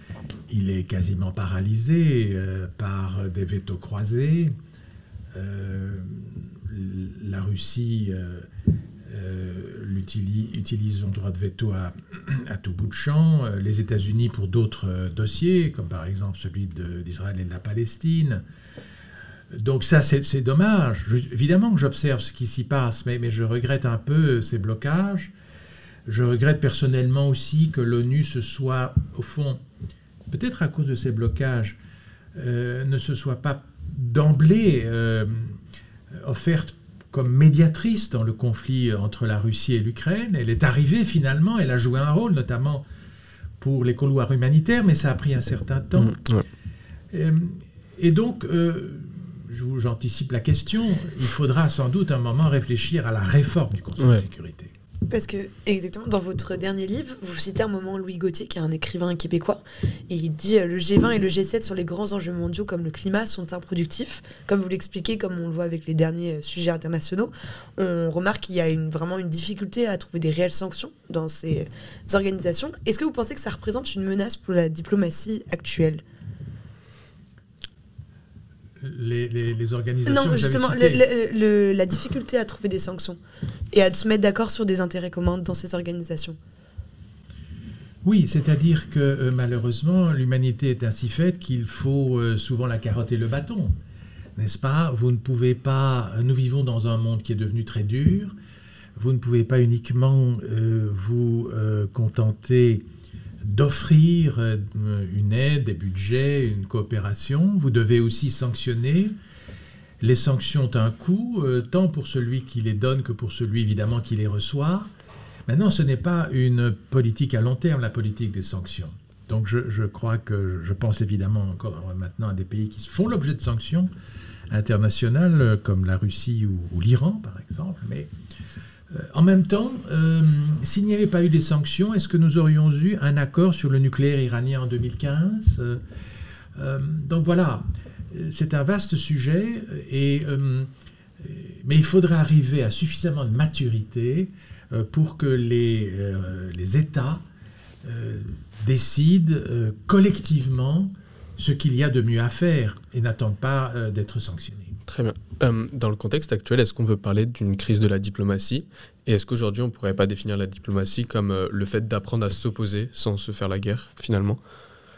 il est quasiment paralysé euh, par des vétos croisés. Euh, la Russie utilisent son droit de veto à, tout bout de champ. Les États-Unis pour d'autres dossiers, comme par exemple celui d'Israël et de la Palestine. Donc ça, c'est dommage. évidemment que j'observe ce qui s'y passe, mais, mais, je regrette un peu ces blocages. Je regrette personnellement aussi que l'ONU se soit, au fond, peut-être à cause de ces blocages, euh, ne se soit pas d'emblée euh, offerte comme médiatrice dans le conflit entre la Russie et l'Ukraine. Elle est arrivée finalement, elle a joué un rôle, notamment pour les couloirs humanitaires, mais ça a pris un certain temps. Mmh, euh, et donc, j'anticipe la question, il faudra sans doute un moment réfléchir à la réforme du Conseil de sécurité. Parce que, exactement, dans votre dernier livre, vous citez un moment Louis Gauthier, qui est un écrivain québécois, et il dit euh, Le G20 et le G7 sur les grands enjeux mondiaux comme le climat sont improductifs. Comme vous l'expliquez, comme on le voit avec les derniers euh, sujets internationaux, on remarque qu'il y a vraiment une difficulté à trouver des réelles sanctions dans ces organisations. Est-ce que vous pensez que ça représente une menace pour la diplomatie actuelle? Les, organisations. Non, justement, la difficulté à trouver des sanctions et à se mettre d'accord sur des intérêts communs dans ces organisations. Oui, c'est-à-dire que euh, malheureusement, l'humanité est ainsi faite qu'il faut euh, souvent la carotte et le bâton. N'est-ce pas? Vous ne pouvez pas. Nous vivons dans un monde qui est devenu très dur. Vous ne pouvez pas uniquement euh, vous contenter d'offrir euh, une aide, des budgets, une coopération. Vous devez aussi sanctionner. Les sanctions ont un coût, euh, tant pour celui qui les donne que pour celui évidemment qui les reçoit. Maintenant, ce n'est pas une politique à long terme, la politique des sanctions. Donc je, crois que je pense évidemment encore maintenant à des pays qui font l'objet de sanctions internationales, comme la Russie ou l'Iran par exemple, mais en même temps, euh, s'il n'y avait pas eu des sanctions, est-ce que nous aurions eu un accord sur le nucléaire iranien en 2015 euh, Donc voilà, c'est un vaste sujet, et, mais il faudrait arriver à suffisamment de maturité pour que les États décident collectivement ce qu'il y a de mieux à faire et n'attendent pas d'être sanctionnés. Très bien. Euh, dans le contexte actuel, est-ce qu'on peut parler d'une crise de la diplomatie? Et est-ce qu'aujourd'hui, on ne pourrait pas définir la diplomatie comme euh, le fait d'apprendre à s'opposer sans se faire la guerre, finalement?